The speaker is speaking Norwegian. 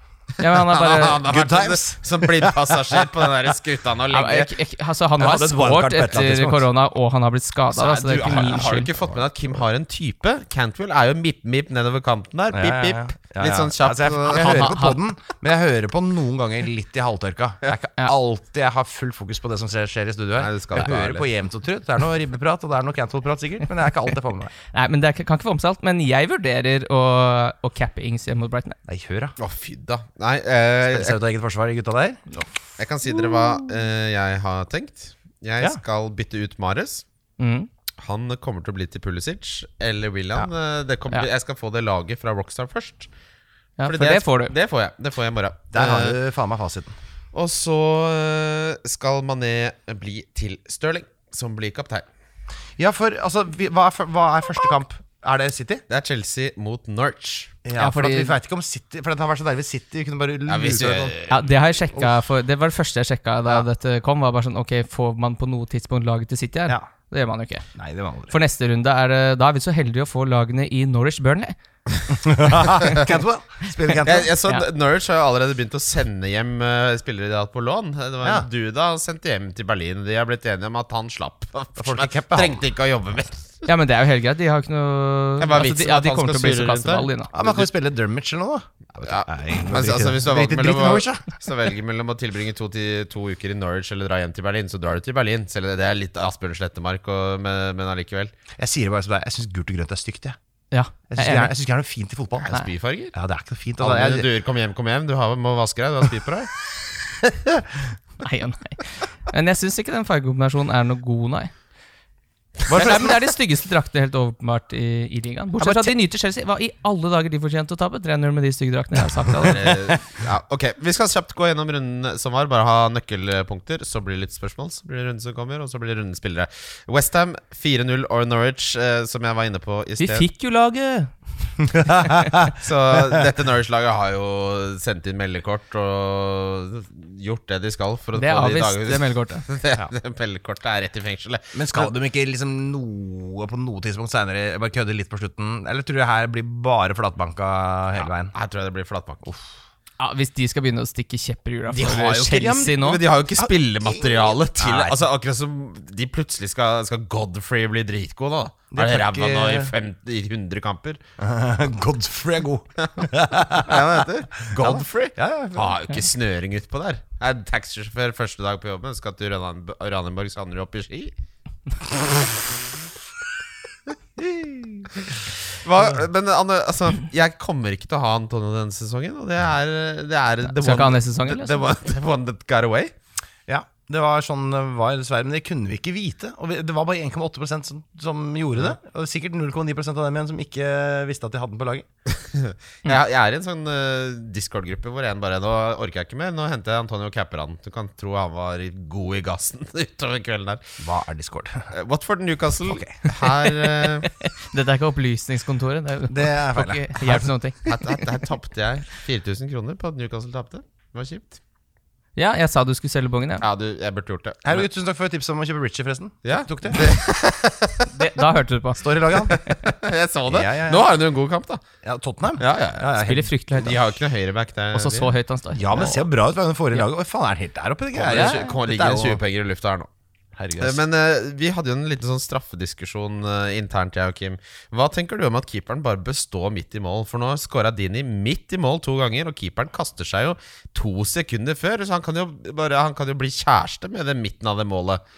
Ja, men han er Han, bare han har Good vært en- times. som blindpassasjer på den der skuta nå ja, men lenge. jeg, jeg, altså, han Jeg har hadde et wildcard sport på et eller annet etter tidspunkt. korona, og han har blitt skada. Nei, Altså, det er du, ikke har, min har du skyld. ikke fått med deg at Kim har en type? Cantwell er jo mipp-mipp nedover kanten der. Ja, ja, ja. Pip-pip. Ja, ja. Litt sånn kjapt. Altså, jeg, jeg hører på podden, men jeg hører på noen ganger litt i halvtørka. Det er ikke Ja. alltid jeg har fullt fokus på det som skjer, skjer i studio Nei, her. det skal jeg det være hører på jevnt og trutt. Det er noe ribbeprat, og det er noe Cantwell-prat sikkert, men det er ikke alt jeg får med meg. Nei, men det er, ikke- kan ikke få med seg alt. Men jeg vurderer å, å cappe Ings hjemme mot Brighton. Nei, hør, da. Å, fy da. Nei, eh, jeg, Spiller seg ut av eget forsvar, de gutta der. jeg kan si dere hva eh, jeg har tenkt. Jeg Ja. skal bytte ut Mares. Mm. Han kommer til å bli til Pulisic eller William. Eh, Det kommer, Ja. til- Jeg skal få det laget fra Rockstar først. Ja, Fordi for det får du. Det får jeg Det får jeg i morgen. Der har Eh, du faen meg fasiten. Og så eh, skal Mané bli til Stirling, som blir kaptein. Ja, for altså, vi, hva, er, fø- hva er første kamp? Er det City? Det er Chelsea mot Norwich. Ja, for fordi- at vi vet ikke om City For det har vært så deilig ved City. Vi kunne bare luke hvis ut vi- noen. Ja, det har jeg sjekket for, Det var det første jeg sjekka da dette kom. Var bare sånn, ok, Får man på noe tidspunkt laget til City her? Ja. Det gjør man jo ikke. Nei, det var aldri. For neste runde er det Da er vi så heldige å få lagene i Norwich Burnley. Cantwell. Spiller Jeg, Cantwell. jeg så at Norwich har jo allerede begynt å sende hjem eh, spillere de har hatt på lån. Det var Ja. en Duda han sendte hjem til Berlin. De har blitt enige om at han slapp. får du ikke cappe, han. Trengte ikke å jobbe mer. Ja, men det er jo helt greit. De har ikke noe Det er bare altså, vitsen de, ja, at de han kommer skal til å bli styre rundt så der. kasteball, de nå. Ja, Man kan jo spille Dermage eller noe, da. Ja. Nei, nå Men, driter altså, jeg. hvis du har Drit- valgt drit i mellom å, Norwich, da. hvis du velger mellom å tilbringe to, til, to uker i Norwich eller dra hjem til Berlin, så drar du til Berlin. Selv om det er litt Asbjørn Slettemark, og, men, men allikevel. Jeg sier det bare som det er. Jeg syns gult og grønt er stygt. Jeg Ja, jeg er Jeg syns det, er- enig. jeg synes ikke det er noe fint i fotball. Er det spyfarger? Ja, det er ikke noe fint. Alle Altså. mine Jeg, duer, kom hjem, kom hjem. Du har, må vaske deg, du har spy på deg. Nei og nei. Men jeg syns ikke den fargekombinasjonen er noe god, nei. Bare Nei, for- men Det er de styggeste draktene helt åpenbart i, i ligaen. Bortsett fra at de nyter Chelsea. Hva i alle dager de fortjente å tape? 3-0 med de stygge draktene. Jeg har sagt allerede. Eh, ja, ok, Vi skal kjapt gå gjennom runden som var. Bare ha nøkkelpunkter. Så blir det litt spørsmål, så blir det runden som kommer, og så blir det rundens spillere. Westham 4-0 or Norwich, eh, som jeg var inne på i Vi sted. fikk jo laget! Så dette Norwich-laget har jo sendt inn meldekort og gjort det de skal. For å Det er få de avvist, dagene- det meldekortet. Det, det meldekortet er rett i fengselet. men skal de ikke liksom noe på noe tidspunkt seinere bare kødde litt på slutten? Eller tror du her blir bare flatbanka hele veien? Her tror jeg det blir flatbank. Ja, Hvis de skal begynne å stikke kjepper i hjula De har for jo ikke, ja, Chelsea men, nå Ah, men de har jo ikke spillemateriale til Nei. Altså Akkurat som de plutselig skal, skal Godfrey bli dritgod, da. Det Er det får ræva ikke- nå i, fem, i 100 kamper? Godfrey er god. Hva er det heter? Godfrey? Ja, ja, ja. Har jo ikke snøring utpå der. Er det taxisjåfør første dag på jobben, skal til Ranan- Ranenborg, så handler du opp i ski. Hva, men Anne, altså, jeg kommer ikke til å ha Antonio denne sesongen. Og det er, det er the, Skal ikke ha one, neste liksom? sesong, the, eller? the, one, the one that got away. Ja, det var sånn det var dessverre, men det kunne vi ikke vite. Og vi- det var bare 1,8 som, som gjorde det. Og sikkert 0,9 av dem igjen som ikke visste at de hadde den på laget. Jeg, jeg er i en sånn eh, Discord-gruppe hvor en bare Nå orker jeg ikke mer. Nå henter jeg Antonio Capperan. Du kan tro han var god i gassen utover kvelden der. Hva er Discord? Eh, Watford Newcastle. Her, eh, Dette er ikke Opplysningskontoret. Det er jo Det er får feil. ja. ikke hjelp til noen ting. her, her, her tapte jeg 4000 kroner på at Newcastle tapte. Det var kjipt. Ja, jeg sa du skulle selge bongen, ja. Ja, du, jeg burde gjort det. Herregud, Tusen takk for tipset om å kjøpe Richie, forresten. Ja. Tok det. Det, da hørte du på. Står i laget, han. Jeg så det. Ja, ja, ja. Nå har han jo en god kamp, da. Ja, Tottenham. Ja, ja, ja. Ja, ja, helt- Spiller fryktelig høyt. De da. har jo ikke noe høyreback der. Også så høyt han står. ja men det ser bra ut hva han får i laget. Hva faen er han helt der oppe? Det Ja, greier. det Ja, er- kommer- dette er ligger en jo- 20 penger i lufta her nå. Herregud, Eh, ass. Men eh, vi hadde jo en liten sånn straffediskusjon eh, internt, jeg og Kim. Hva tenker du om at keeperen bare bør stå midt i mål? For nå scora Dini midt i mål to ganger, og keeperen kaster seg jo to sekunder før. Så han kan jo, bare, han kan jo bli kjæreste med den midten av det målet.